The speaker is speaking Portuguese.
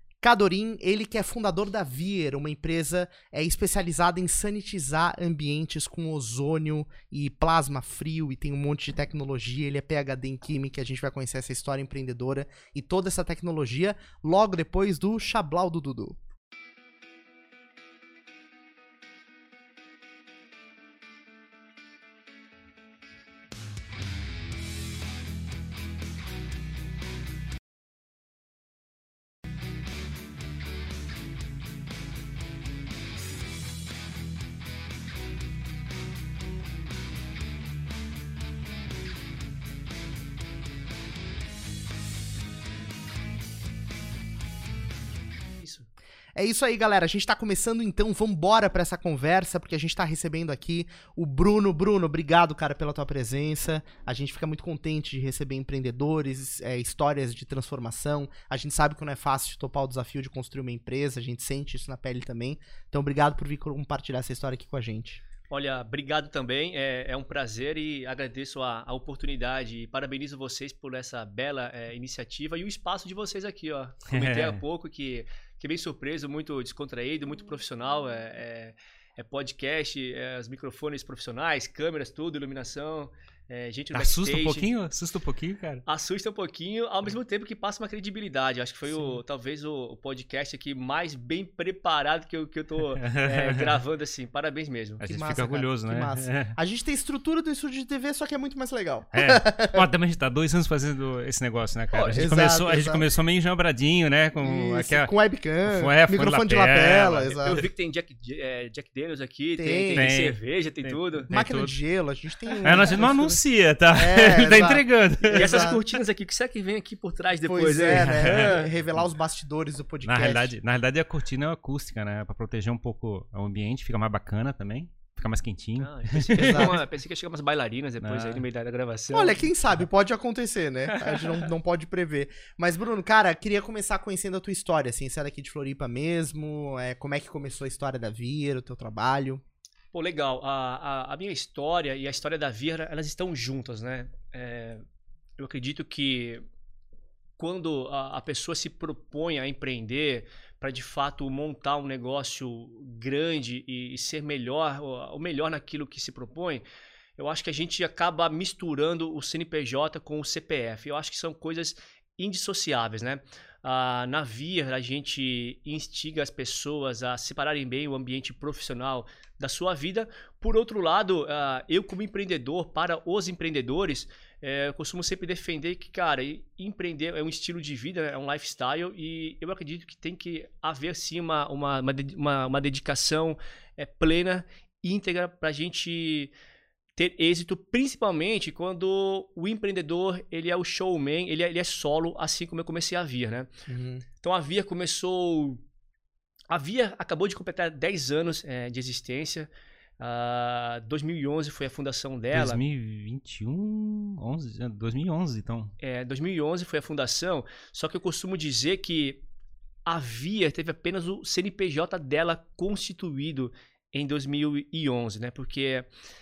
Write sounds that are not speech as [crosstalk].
Cadorim, ele que é fundador da Vier, uma empresa é, especializada em sanitizar ambientes com ozônio e plasma frio e tem um monte de tecnologia. Ele é PhD em Química, a gente vai conhecer essa história empreendedora e toda essa tecnologia logo depois do Chablau do Dudu. É isso aí, galera. A gente tá começando então, vambora pra essa conversa, porque a gente tá recebendo aqui o Bruno. Bruno, obrigado, cara, pela tua presença. A gente fica muito contente de receber empreendedores, é, histórias de transformação. A gente sabe que não é fácil topar o desafio de construir uma empresa, a gente sente isso na pele também. Então, obrigado por vir compartilhar essa história aqui com a gente. Olha, obrigado também. É, é um prazer e agradeço a, a, oportunidade e parabenizo vocês por essa bela é, iniciativa e o espaço de vocês aqui, ó. [laughs] Comentei há pouco que fiquei bem surpreso, muito descontraído, muito profissional. É, é, é podcast, é, os microfones profissionais, câmeras, tudo, iluminação. É, gente no Assusta backstage. um pouquinho? Assusta um pouquinho, cara? Assusta um pouquinho, ao mesmo tempo que passa uma credibilidade. Acho que foi o, talvez o, o, podcast aqui mais bem preparado que eu, que eu tô é, [laughs] gravando, assim. Parabéns mesmo. A gente massa, fica orgulhoso, cara, né? massa. É. [laughs] A gente tem estrutura do estúdio de TV, só que é muito mais legal. É. Ó, também a gente tá dois anos fazendo esse negócio, né, cara? a, gente exato, começou, a gente começou meio jambradinho, né? Com, Isso, aquela... com webcam, é, microfone de lapela, lapela exato. Eu vi que tem Jack, é, Jack Daniels aqui, tem, tem, tem, cerveja, tem, tem tudo. Máquina de gelo, a gente tem... É, gente não [laughs] anuncia, tá? É, É, [laughs] ele tá entregando. E essas cortinas aqui, o que será que vem aqui por trás depois? Pois é, né? [laughs] Revelar os bastidores do podcast. Na realidade, na realidade a cortina é acústica, né? Pra proteger um pouco o ambiente, fica mais bacana também. Fica mais quentinho. Ah, pensei, que [laughs] uma, pensei que ia chegar umas bailarinas depois ah. aí no meio da gravação. Olha, quem sabe, pode acontecer, né? A gente não, não pode prever. Mas, Bruno, cara, queria começar conhecendo a tua história, assim. Você é daqui de Floripa mesmo? É, como é que começou a história da Vira, o teu trabalho? Pô, legal. A, a, a, minha história e a história da Vira, elas estão juntas, né? É, eu acredito que quando a, a, pessoa se propõe a empreender para de fato montar um negócio grande e, e ser melhor, ou melhor naquilo que se propõe, eu acho que a gente acaba misturando o CNPJ com o CPF. Eu acho que são coisas indissociáveis, né? Uh, na Via, a gente instiga as pessoas a separarem bem o ambiente profissional da sua vida. Por outro lado, uh, eu, como empreendedor, para os empreendedores, é, eu costumo sempre defender que, cara, empreender é um estilo de vida, é um lifestyle, e eu acredito que tem que haver, sim, uma, uma, uma, uma dedicação é, plena, íntegra, para a gente ter êxito, principalmente quando o empreendedor ele é o showman, ele é, ele é solo, assim como eu comecei a Via, né? Uhum. Então a Via começou. A Via acabou de completar 10 anos é, de existência. Uh, 2011 foi a fundação dela. 2021, 11, 2011 então. É, 2011 foi a fundação. Só que eu costumo dizer que a Via teve apenas o CNPJ dela constituído em 2011, né? Porque